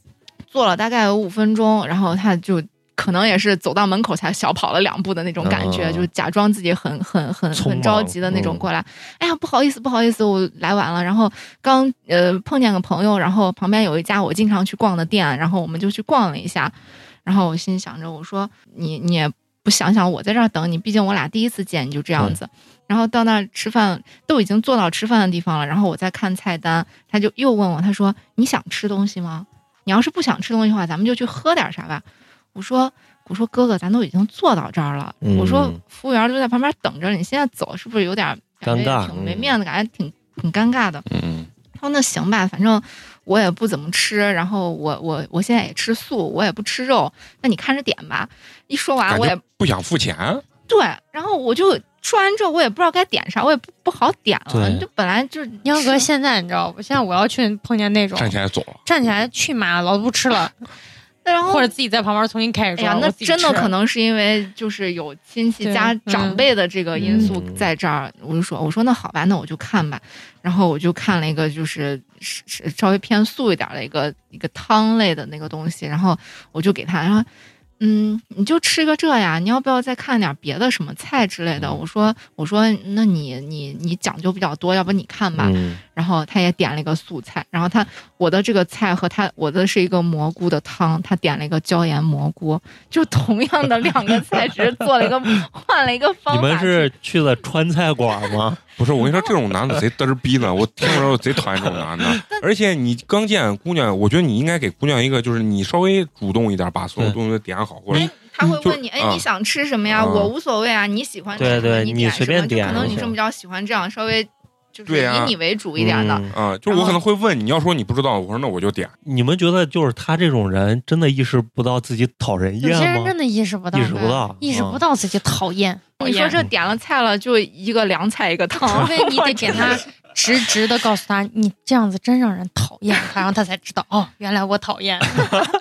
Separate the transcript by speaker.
Speaker 1: 坐了大概有五分钟，然后他就可能也是走到门口才小跑了两步的那种感觉，
Speaker 2: 啊
Speaker 1: 就假装自己很很很
Speaker 2: 匆忙
Speaker 1: 很着急的那种过来。哎呀，不好意思，不好意思，我来晚了。然后刚呃碰见个朋友，然后旁边有一家我经常去逛的店，然后我们就去逛了一下。然后我心想着，我说你你也不想想我在这儿等你，毕竟我俩第一次见，你就这样子。然后到那儿吃饭，都已经坐到吃饭的地方了，然后我再看菜单，他就又问我，他说你想吃东西吗？你要是不想吃东西的话，咱们就去喝点啥吧。我说我说哥哥，咱都已经坐到这儿了，
Speaker 2: 嗯
Speaker 1: 我说服务员都在旁边等着，你现在走是不是有点感觉
Speaker 2: 尴尬嗯
Speaker 1: 挺没面子，感觉挺挺尴尬的。
Speaker 3: 嗯，
Speaker 1: 他说那行吧，反正我也不怎么吃，然后我我我现在也吃素，我也不吃肉，那你看着点吧。一说完
Speaker 3: 感
Speaker 1: 我也
Speaker 3: 觉不想付钱。
Speaker 1: 对，然后我就说完之后我也不知道该点啥，我也不不好点了，
Speaker 2: 对
Speaker 1: 就本来就是
Speaker 4: 你要搁现在，你知道不？现在我要去碰见那种
Speaker 3: 站起来走了，
Speaker 4: 站起来去妈，老子不吃了，
Speaker 1: 那然后
Speaker 4: 或者自己在旁边重新开始
Speaker 1: 哎
Speaker 4: 装。
Speaker 1: 呀，那
Speaker 4: 我自己
Speaker 1: 真的
Speaker 4: 吃
Speaker 1: 可能是因为就是有亲戚
Speaker 4: 对
Speaker 1: 家
Speaker 4: 嗯
Speaker 1: 长辈的这个因素
Speaker 2: 嗯
Speaker 1: 在这儿，我就说我说那好吧，那我就看吧，然后我就看了一个就是是是稍微偏素一点的一个一个汤类的那个东西，然后我就给他，然后嗯，你就吃个这呀，你要不要再看点别的什么菜之类的？
Speaker 2: 嗯
Speaker 1: 我说我说那你你你讲究比较多，要不你看吧，
Speaker 2: 嗯，
Speaker 1: 然后他也点了一个素菜，然后他我的这个菜和他我的是一个蘑菇的汤，他点了一个椒盐蘑菇，就同样的两个菜，只是做了一个 换了一个方法。
Speaker 2: 你们是去了川菜馆 吗？
Speaker 3: 不是我跟你说，这种男的贼嘚儿逼呢，我听着我贼讨厌这种 男的。而且你刚见姑娘，我觉得你应该给姑娘一个，就是你稍微主动一点，把所有
Speaker 2: 对
Speaker 3: 东西都点好，或者
Speaker 1: 他会问你，
Speaker 3: 就
Speaker 1: 哎，
Speaker 3: 啊
Speaker 1: 你想吃什么呀？
Speaker 3: 啊
Speaker 1: 我无所谓啊，你喜欢吃什
Speaker 2: 嗯对
Speaker 1: 么
Speaker 2: 对
Speaker 1: 你
Speaker 2: 你
Speaker 1: 点
Speaker 2: 随便
Speaker 1: 什么就
Speaker 2: 点
Speaker 1: 可能女生
Speaker 2: 就行
Speaker 1: 比较喜欢这样，稍微就是
Speaker 3: 对啊
Speaker 1: 以你为主一点的。
Speaker 2: 嗯
Speaker 3: 啊、就是我可能会问你，要说你不知道，我说那我就点。
Speaker 2: 你们觉得就是他这种人真的意识不到自己讨人
Speaker 4: 有些
Speaker 2: 厌
Speaker 4: 人
Speaker 2: 吗
Speaker 4: 真？的意识不到
Speaker 2: 意
Speaker 4: 呢，
Speaker 2: 识不到，嗯哦
Speaker 4: 意识不
Speaker 2: 到。
Speaker 4: 到自己讨厌。
Speaker 1: 你说
Speaker 4: 讨厌
Speaker 1: 这点了菜了，就一个凉菜一个
Speaker 4: 除
Speaker 1: 汤，
Speaker 4: 非你得给 他直直的告诉他，你这样子真让人讨厌，他让他才知道哦，原来我讨厌。
Speaker 3: 啊，